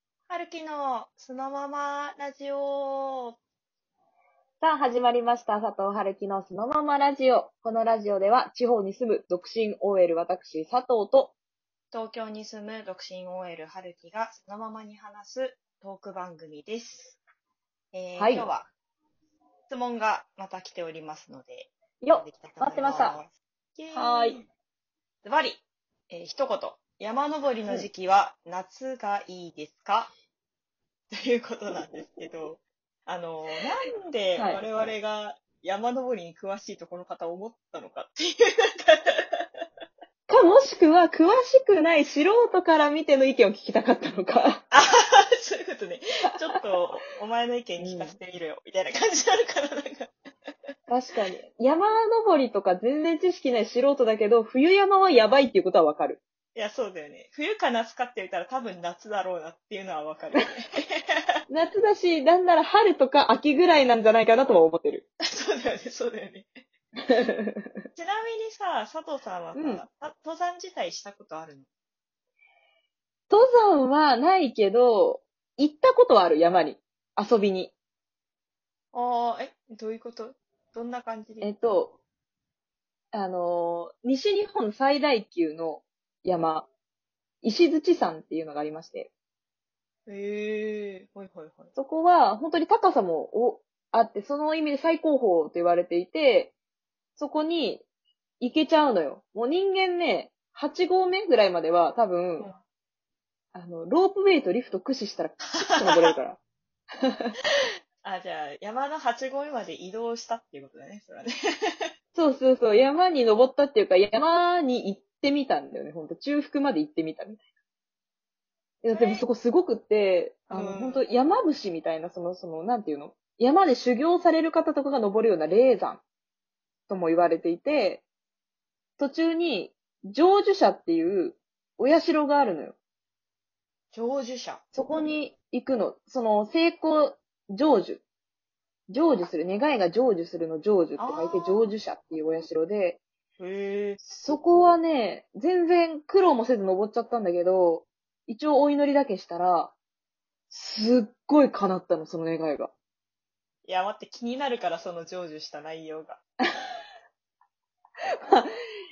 春樹のそのままラジオ。さあ、始まりました。佐藤春樹のそのままラジオ。このラジオでは、地方に住む独身 OL 私、佐藤と、東京に住む独身 OL 春樹がそのままに話すトーク番組です。えーはい今日は質問がまた来ておりますので、よできたと待ってました。はーい。ズバリ、えー一言。山登りの時期は夏がいいですか、ということなんですけど、あの、なんではい我々が山登りに詳しいとこの方思ったのかっていう、か、もしくは、詳しくない素人から見ての意見を聞きたかったのか。あそういうことね。ちょっと、お前の意見聞かせてみろよ、みたいな感じなのかな、なんか。確かに。山登りとか全然知識ない素人だけど、冬山はやばいっていうことはわかる。いや、そうだよね。冬か夏かって言ったら多分夏だろうなっていうのはわかるよね。夏だし、なんなら春とか秋ぐらいなんじゃないかなとは思ってる。そうだよね、そうだよね。ちなみにさ、佐藤さんはさ、うんた登山自体したことあるの？登山はないけど、行ったことはある、山に。遊びに。ああ、え、どういうこと？どんな感じでえっと、あのー西日本最大級の山、石槌山っていうのがありまして、へえー、ほいほいほい。そこは本当に高さもおあって、その意味で最高峰と言われていて、そこに行けちゃうのよ。もう人間ね、8合目ぐらいまでは多分、うんあの、ロープウェイとリフト駆使したら、キュッと登れるから。あ、じゃあ、山の8合目まで移動したっていうことだね、それはね。そうそうそう、山に登ったっていうか、山に行ってみたんだよね、ほんと。中腹まで行ってみたみたいな。いや、でもそこすごくって、あの、うんほんと山伏みたいな、その、その、なんていうの？山で修行される方とかが登るような霊山とも言われていて、途中に、成就者っていうお社があるのよ。成就者。そこに行くの。その、成功、成就。成就する。願いが成就するの成就って書いて成就者っていうお社で、へえ。そこはね、全然苦労もせず登っちゃったんだけど、一応お祈りだけしたら、すっごい叶ったの、その願いが。いや、待って、気になるから、その成就した内容が。